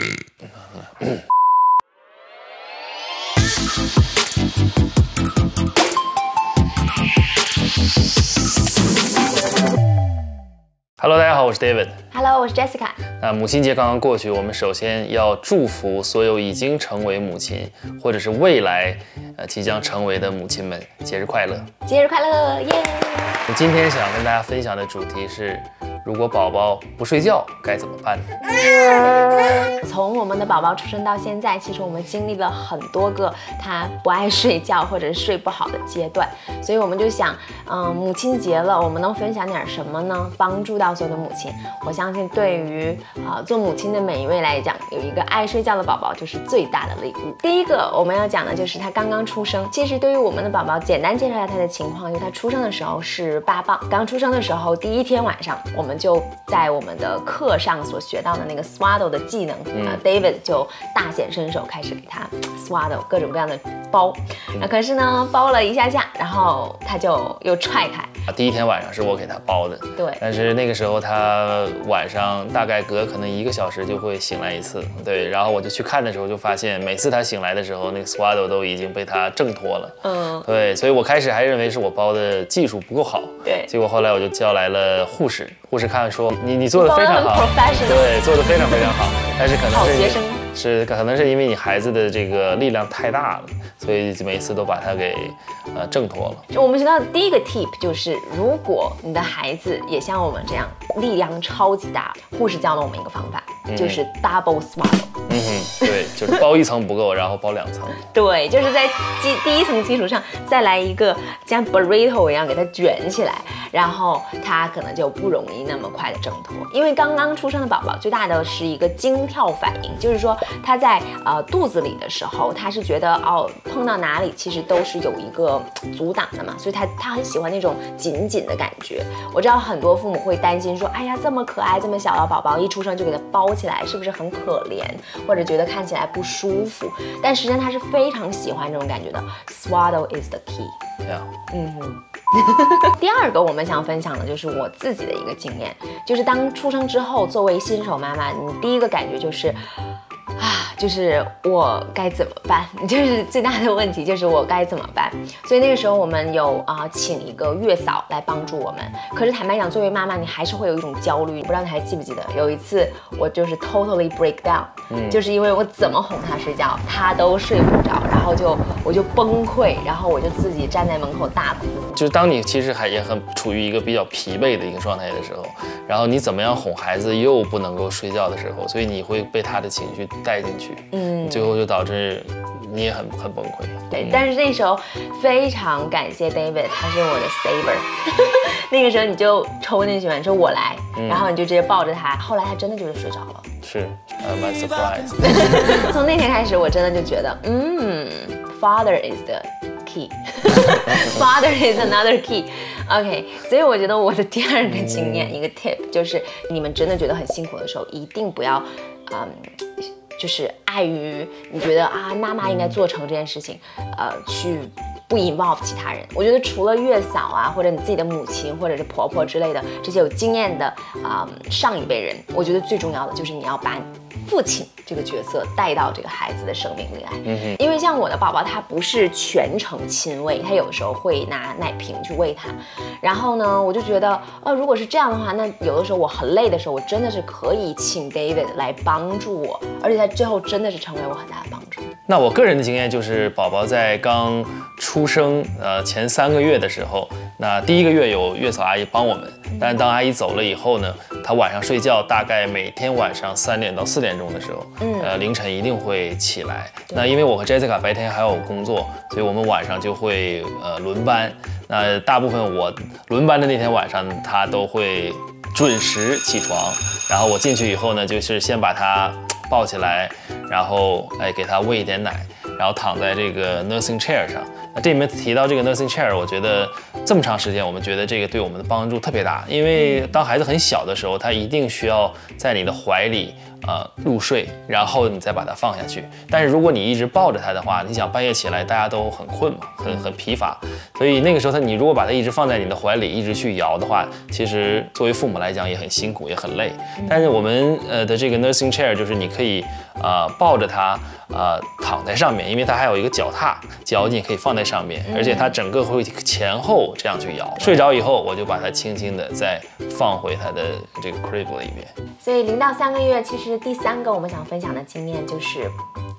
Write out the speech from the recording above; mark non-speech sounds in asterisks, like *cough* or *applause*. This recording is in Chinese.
Hello，大家好，我是 David。Hello，我是 Jessica。那母亲节刚刚过去，我们首先要祝福所有已经成为母亲，或者是未来呃即将成为的母亲们，节日快乐。节日快乐，耶！我今天想跟大家分享的主题是，如果宝宝不睡觉该怎么办呢？从我们的宝宝出生到现在，其实我们经历了很多个他不爱睡觉或者是睡不好的阶段，所以我们就想，嗯、母亲节了，我们能分享点什么呢？帮助到所有的母亲。我相信对于啊、做母亲的每一位来讲，有一个爱睡觉的宝宝就是最大的礼物。第一个我们要讲的就是他刚刚出生。其实对于我们的宝宝，简单介绍一下他的情况，就是他出生的时候是八磅，刚出生的时候第一天晚上，我们就在我们的课上所学到的那个 swaddle 的技能，啊、d a v i d 就大显身手，开始给他 swaddle 各种各样的包。那可是呢，包了一下下，然后他就又踹开，啊，第一天晚上是我给他包的，对。但是那个时候他晚上大概隔可能一个小时就会醒来一次，对，然后我就去看的时候就发现，每次他醒来的时候，那个 swaddle 都已经被他挣脱了，嗯，对，所以我开始还认为是我包的技术不够好，对。结果后来我就叫来了护士，护士看说你你做的非常好。对，做的非常非常好，但是可能是因好学生是可能是因为你孩子的这个力量太大了，所以每次都把他给呃挣脱了。就我们学到的第一个 tip 就是，如果你的孩子也像我们这样力量超级大，护士教了我们一个方法，就是 double swaddle。嗯哼，对，就是包一层不够，然后包两层。*laughs* 对，就是在基第一层基础上再来一个像 burrito 一样给它卷起来，然后它可能就不容易那么快的挣脱。因为刚刚出生的宝宝最大的是一个惊跳反应，就是说他在呃肚子里的时候，他是觉得哦碰到哪里其实都是有一个阻挡的嘛，所以他他很喜欢那种紧紧的感觉。我知道很多父母会担心说，哎呀这么可爱这么小的宝宝一出生就给他包起来，是不是很可怜，或者觉得看起来不舒服？但实际上他是非常喜欢这种感觉的。Swaddle is the key。嗯。第二个我们想分享的就是我自己的一个经验，就是当出生之后，作为新手妈妈，你第一个感觉就是。啊，就是我该怎么办？就是最大的问题就是我该怎么办？所以那个时候我们有啊、请一个月嫂来帮助我们。可是坦白讲，作为妈妈，你还是会有一种焦虑。不知道你还记不记得有一次我就是 totally break down，嗯、就是因为我怎么哄她睡觉，她都睡不着，然后就我就崩溃，然后我就自己站在门口大哭。就是当你其实还也很处于一个比较疲惫的一个状态的时候，然后你怎么样哄孩子又不能够睡觉的时候，所以你会被他的情绪带进去，嗯，最后就导致你也很很崩溃。对，但是那时候非常感谢 David，他是我的 saver。*laughs* 那个时候你就抽那喜欢说我来，然后你就直接抱着他，后来他真的就是睡着了。是，呃，蛮 surprise。*laughs* 从那天开始，我真的就觉得，嗯，Father is the key，Father *laughs* is another key。*laughs* OK，所以我觉得我的第二个经验，一个 tip 就是，你们真的觉得很辛苦的时候，一定不要，嗯。就是碍于你觉得啊，妈妈应该做成这件事情，呃，去不 involve 其他人。我觉得除了月嫂啊，或者你自己的母亲或者是婆婆之类的这些有经验的啊、上一辈人，我觉得最重要的就是你要把父亲这个角色带到这个孩子的生命里来。嗯因为像我的宝宝，他不是全程亲喂，他有的时候会拿奶瓶去喂他。然后呢，我就觉得，呃，如果是这样的话，那有的时候我很累的时候，我真的是可以请 David 来帮助我，而且他最后真的是成为我很大的帮助。那我个人的经验就是，宝宝在刚出生呃前三个月的时候，那第一个月有月嫂阿姨帮我们，但是当阿姨走了以后呢，她晚上睡觉大概每天晚上三点到四点钟的时候，嗯呃凌晨一定会起来。那因为我和 Jessica 白天还有工作，所以我们晚上就会呃轮班。那大部分我轮班的那天晚上，她都会准时起床，然后我进去以后呢，就是先把她抱起来，然后哎给她喂一点奶，然后躺在这个 nursing chair 上。这里面提到这个 nursing chair，我觉得这么长时间，我们觉得这个对我们的帮助特别大，因为当孩子很小的时候，他一定需要在你的怀里。呃，入睡，然后你再把它放下去。但是如果你一直抱着它的话，你想半夜起来，大家都很困嘛，很很疲乏。所以那个时候，他你如果把它一直放在你的怀里，一直去摇的话，其实作为父母来讲也很辛苦，也很累。但是我们呃的这个 nursing chair 就是你可以呃抱着它。呃，躺在上面，因为它还有一个脚踏，脚你可以放在上面，而且它整个会前后这样去摇。睡着以后，我就把它轻轻的再放回它的这个 crib 里面。所以零到三个月，其实是第三个我们想分享的经验就是，